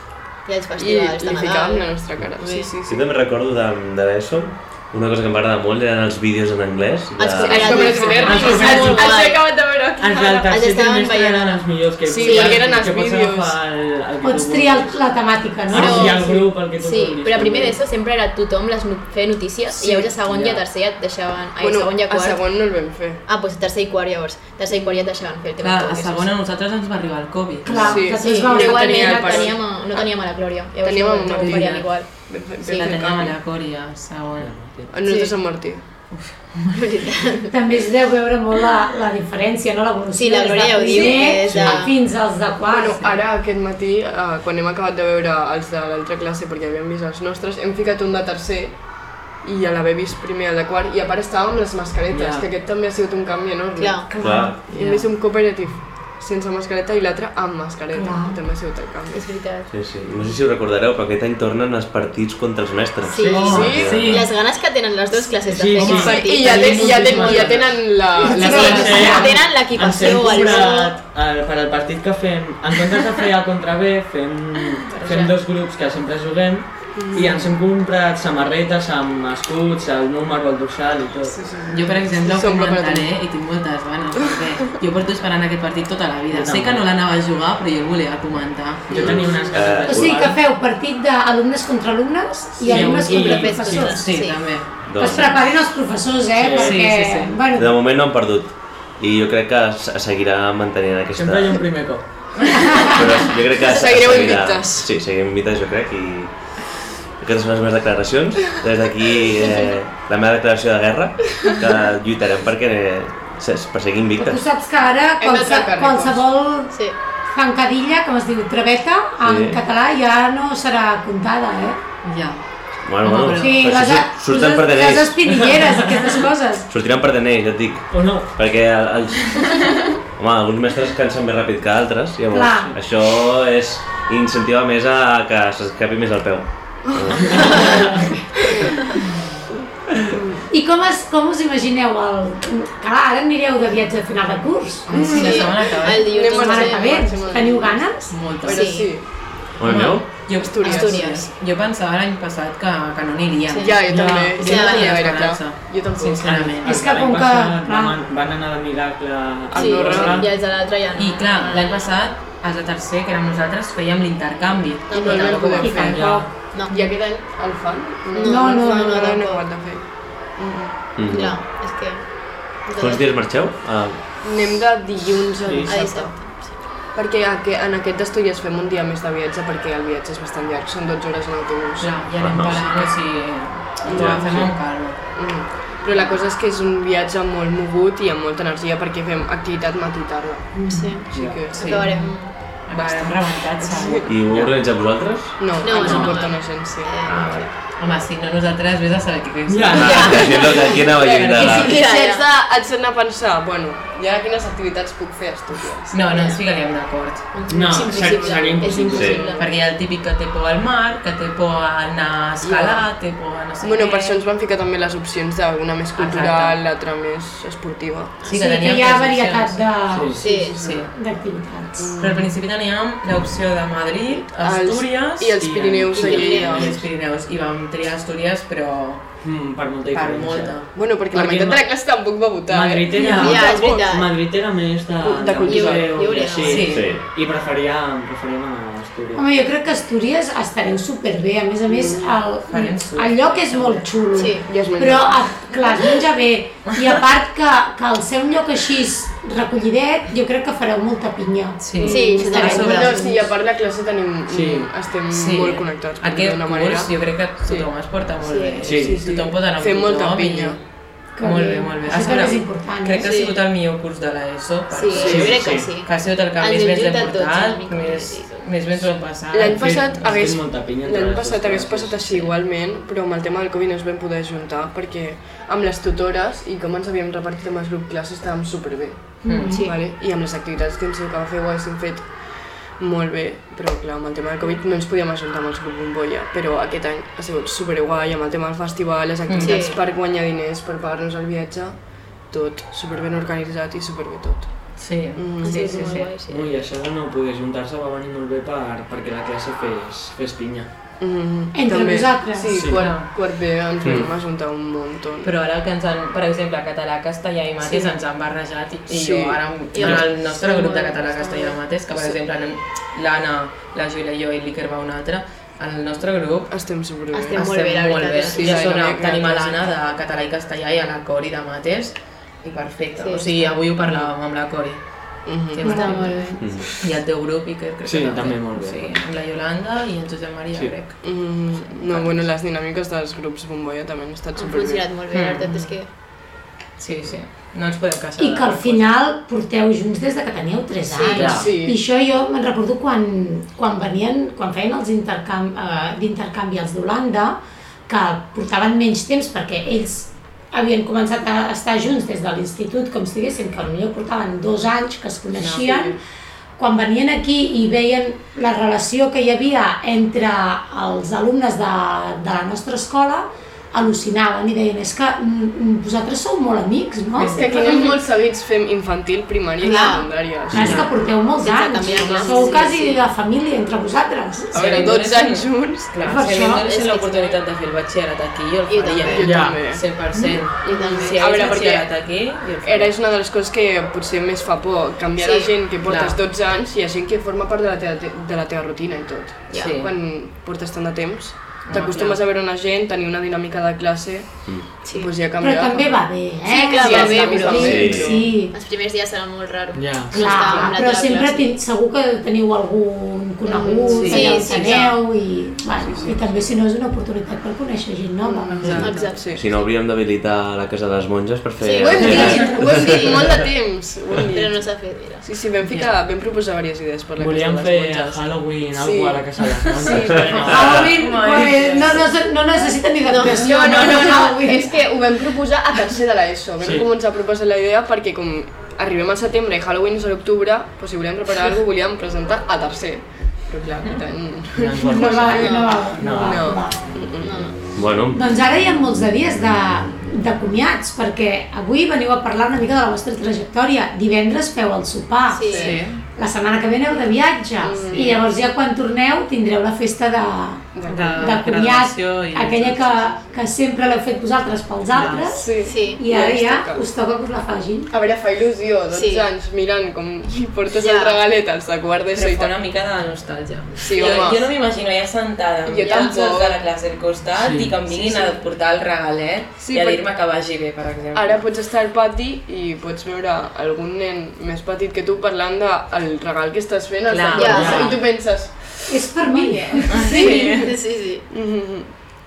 I els i festivals de li ficàvem la Nadal. nostra cara. Sí, sí, Jo sí. també recordo de, de l'ESO, una cosa que em va agradar molt eren els vídeos en anglès. De... Els Els Els còmeres moderns, Els els còmeres els moderns. he acabat de veure aquí. Els del tercer estaven trimestre ballant. eren els millors que Sí, perquè eren els que pots vídeos. agafar El, el que Pots tu triar vulguis. la temàtica, no? Però- Ah, sí, el grup, el que tu Sí, vulguis, però a primer també. d'ESO sempre era tothom les no fer notícies Sí, i llavors a segon i ja. a tercer ja et deixaven... Ai, Bueno, a segon i a a quart. segon no el vam fer. Ah, doncs a tercer i quart llavors. A tercer i quart ja et deixaven fer el teu Clar, a autobús. segona a nosaltres ens va arribar el Covid. Clar, Sí, nosaltres Sí, vam- però no igualment tenia no el pare. teníem, a, no teníem a la Glòria. Llavors Teníem a no, no Martí. ho faríem igual. Vam fer, Sí, La vam fer teníem a canvi. la Còria, a segona. A nosaltres Sí. a Martí. També es deu veure molt la, la diferència, no? L'evolució Sí, la des de Glòria ja ho diu, primer des de- fins als de quart. Bueno, ara aquest matí, eh, quan hem acabat de veure els de l'altra classe perquè havíem vist els nostres, hem ficat un de tercer i ja l'haver vist primer el de quart i a part estava amb les mascaretes, Ja. que aquest també ha sigut un canvi enorme. Clar. Clar, Hem vist un cooperatiu sense mascareta i l'altre amb mascareta, Clar. també ha sigut el canvi. És veritat. sí, sí. No sé si ho recordareu, però aquest any tornen els partits contra els mestres. Sí. Oh, Sí? I les ganes que tenen les dues classes de Sí, fer sí, aquest sí. partit. I ja, tenim ten, ja, ten, moltíssimes ja tenen la... la Sí, la- sí. tenen l'equipació, ens hem el comprat el, per al partit que fem, en comptes de fer A contra B, fem, fem dos grups que sempre juguem i ens hem comprat samarretes amb escuts, el número, el dorsal i tot. Jo, per exemple, ho Som comentaré i tinc moltes ganes, perquè jo porto esperant aquest partit tota la vida. Jo Sé que també. no l'anava a jugar, però jo el volia comentar. Jo tenia unes Eh, Ah. O ganes sigui que feu partit d'alumnes contra alumnes i Sí, alumnes i- contra i- professors. Sí, Sí. també. Que es Doncs, preparin els professors, eh? Sí, perquè, sí, sí. de Bueno, moment no han perdut. I jo crec que es es seguirà mantenint aquesta... Sempre hi ha un primer cop. Però jo crec que... es- Seguireu es seguirà- invictes. Sí, seguirem invictes, jo crec, i... Aquestes són les meves declaracions. Des d'aquí, eh, la meva declaració de guerra, que lluitarem perquè eh, se- per seguir tu invictes. saps que ara Hem de qualse- trencar rècords. qualsevol Sí. Zancadilla, com es diu, traveta, en Sí. català ja no serà comptada, eh? Ja. Bueno, Home, bueno, però- Sí, però les, si a- sur- surten per les, les denells. espinilleres, aquestes coses. Sortiran per denells, ja et dic. O no? Perquè el- els... Home, alguns mestres es cansen més ràpid que altres, llavors Clar. això és incentiva més a que s'escapi més el peu. I com, es, com us imagineu el... Clar, ara anireu de viatge a final de curs. Sí, la setmana que ve. El dilluns ens Anem a Setmana sí, que veiem. ve. sí, sí. eh? Teniu ganes? Moltes. Però Sí. sí. On aneu? Jo, Astúries. Astúries. Jo pensava l'any passat que, que no aniria. Sí. Ja, jo també. no Jo no Jo tenia tenia gaire clar. esperança. Jo tampoc. Sincerament. És que L'any com que- passat clar. Van, van anar de miracle a Sí, Andorra. I els de l'altre ja no. I clar, l'any passat, els de tercer, que érem nosaltres, fèiem l'intercanvi. I no el vam Tampoc ho poder vam I fer. tampoc. No, I aquest any el fan? No, no, no, no, no, no. no, ho han de fer. Mm. clar, és que... Quants dies marxeu? Ah, Anem de dilluns a Sí. A dissabte. dissabte. Perquè aqu- en aquest d'estudis fem un dia més de viatge perquè el viatge és bastant llarg, són 12 hores en autobús. Clar, ja anem parlant, o sigui, ens ho vam fer amb calma. Mm. Però la cosa és que és un viatge molt mogut i amb molta energia perquè fem activitat matí i tarda. Sí, Així Ja. que... Sí. acabarem. Acabarem rebentats, segur. I ho organitzeu vosaltres? No, No, ens no, no, no. porta una agència. Ah, vale. Home, si no nosaltres, vés a saber què fes. Ja. Ah, que si no, que aquí anava a llibre. Perquè sí. I Mira, si ja. ets de, ets de pensar, bueno, i ara quines activitats puc fer a Astúries? No, no ens ficaríem d'acord. No, és impossible. seria impossible. És impossible. Perquè hi ha el típic que té por al mar, que té por a anar a escalar, té por a no sé Bueno, què... per això ens van ficar també les opcions d'una més cultural, Exacte. l'altra més esportiva. Sí, Sí, que hi ha teníem tres varietat opcions. de- Sí. Sí, Sí, d'activitats. però al principi teníem l'opció de Madrid, Els- Astúries... I els Pirineus i seguia. Pirineus. I els Pirineus, i vam triar Astúries, però Mm, per molta per diferència. molta. Bueno, perquè la Perquè meitat Ma- de la classe tampoc va votar, eh? Madrid era, Ja, ja, és veritat. Madrid era més de, De cultura. museus i Lliure. així. Sí. Sí. I preferíem, preferíem anar a Astúries. Home, jo crec que Astúries estareu superbé, a més a més el, Mm, Farem surf. el lloc és molt xulo, Sí, i es menja. però a, clar, es menja bé, i a part que, que el seu lloc així recollidet, jo crec que fareu molta pinya. Sí, Sí, això eh? també. a sobre. No, sí, a part la classe tenim, Sí. estem Sí. molt connectats, per Aquest d'una manera. curs jo crec que tothom es porta molt Sí. bé. Sí. Sí, sí. Tothom pot anar amb Fem molta tothom i- pinya. Que Molt bé. bé, molt bé. Això A sobre, també és important, Crec eh? que ha Sí. sigut el millor curs de l'ESO. per Sí, ser- jo crec que sí. sí. Que ha sigut el que Ens més hem ben hem juntat tots portat, una mica, més, sí. més ben ho hem passat. L'any Sí. passat Hem fet hagués- molta pinya entre L'any les passat dues hagués classes. passat així igualment, però amb el tema del Covid no ens vam poder juntar perquè amb les tutores i com ens havíem repartit amb els grup classes estàvem superbé. Mm. Sí. Vale? I amb les activitats que ens tocava fer ho haguéssim fet molt bé, però clar, amb el tema del Covid no ens podíem ajuntar amb els grup Bombolla, però aquest any ha sigut superguai, amb el tema del festival, les activitats Sí. per guanyar diners, per pagar-nos el viatge, tot superben organitzat i superbé tot. Sí, Mm. sí, sí, sí. Ui, això de no poder juntar-se va venir molt bé per, perquè la classe fes, fes pinya. Mm, Entre vosaltres? Sí, Sí. Quart, quart B ens vam ajuntar un munt. Però ara que ens han, per exemple, català, castellà i mates ens han barrejat i, i Sí. jo ara amb- I en amb- el nostre sí, grup de molt català, castellà i mates, que per exemple anem l'Anna, la Júlia, jo i l'Iker va un altre, el nostre grup Estem superbé. Estem molt bé, la veritat és que I a sí. sobre Sí, tenim a sí. l'Anna de català i castellà i a la Cori de mates, i perfecte. Sí. O sigui, avui ho parlàvem amb la Cori. Mhm. Que Està estem- molt bé. I el teu grup, i que crec Sí, que també molt bé. Sí, amb la Yolanda i el Josep Maria, Sí. crec. Mm, no, bueno, les dinàmiques dels grups bombolla també han estat Han superbé. funcionat molt bé, la Hmm. veritat és que... Sí, sí. No ens podem casar. I que al final porteu junts des de que teníeu 3 Sí, anys. clar. Sí. I això jo me'n recordo quan, quan venien, quan feien els intercam, eh, d'intercanvi als d'Holanda, que portaven menys temps perquè ells havien començat a estar junts des de l'institut, com si diguéssim que potser portaven dos anys que es coneixien, quan venien aquí i veien la relació que hi havia entre els alumnes de, de la nostra escola, al·lucinaven i deien és que mm, mm, vosaltres sou molt amics, no? És que aquí anem molt sabits, fem infantil, primària i Clar. secundària. Clar, és que porteu molts Sense anys, canviar res, sou sí, quasi sí. de família entre vosaltres. A veure, Sí, 12 sí. anys junts. Clar, Per si això- em és donessin que- l'oportunitat de fer el batxillerat aquí, jo el Jo faria. també. Jo Ja. també. 100%. I també. Si hi A hagués veure, perquè batxillerat aquí, jo el faria. Era és una de les coses que potser més fa por, canviar la Sí, gent que portes clar. 12 anys i la gent que forma part de la teva, de la teva rutina i tot. Ja. Sí. Quan portes tant de temps, No, t'acostumes clar. a veure una gent, tenir una dinàmica de classe, Sí. doncs ja Però canvia. també va bé, eh? Sí, clar, va sí, bé, sí, però... sí. Sí, Sí. sí. Els primers dies seran molt raros. Ja. Està Clar, amb però la teva sempre classe. ten, segur que teniu algun conegut, Mm, sí. sí, que ja el Sí, sí, sabeu i, bueno, i també si no és una oportunitat per conèixer gent nova. Mm. Exacte. Exacte. Sí. Si no, hauríem d'habilitar la Casa de les Monges per fer... Sí, Ho hem dit, ho hem dit Sí. molt de temps. Ho hem dit. Però no s'ha fet, mira. Sí, sí, vam, ficar, vam proposar diverses idees per la Volíem Casa de fer les a Monges. Halloween Sí. alguna cosa a la Casa de les Monges. però Ah, no. Halloween, pues, no, no, no necessita ni d'actuació. No, no, no, no, Halloween. és que ho vam proposar a tercer de l'ESO. Vam Sí. començar a proposar la idea perquè com arribem al setembre i Halloween és a l'octubre, doncs si volíem preparar alguna cosa, volíem presentar a tercer. Però clar, i tant... No ens vol No va, passar. no va, no va. No. No va. No. Bueno, Doncs ara hi ha molts de dies de, de de comiats, perquè avui veniu a parlar una mica de la vostra trajectòria. Divendres feu el sopar. Sí. Sí. La setmana que ve aneu de viatge. Mm. I llavors ja quan torneu tindreu la festa de, De- de comiat, graduació i- aquella que, que sempre l'heu fet vosaltres pels altres. Sí. Sí. I ara Ja ja us toca. us toca que us la fagin. A veure, fa il·lusió, 12 Sí. anys mirant com portes Ja. el regalet als de quart d'ESO Però i fa tal. una mica de nostàlgia. Sí, jo, home. jo no m'imagino ja sentada amb Jo tots els tampoc. de la classe al costat Sí. i que em vinguin a portar el regalet Sí, i a perquè- dir-me que vagi bé, per exemple. Ara pots estar al pati i pots veure algun nen més petit que tu parlant del regal que estàs fent als de Clar. quart Ja. d'ESO i tu penses... És per mi. Sí. Sí, sí, sí. Mm -hmm.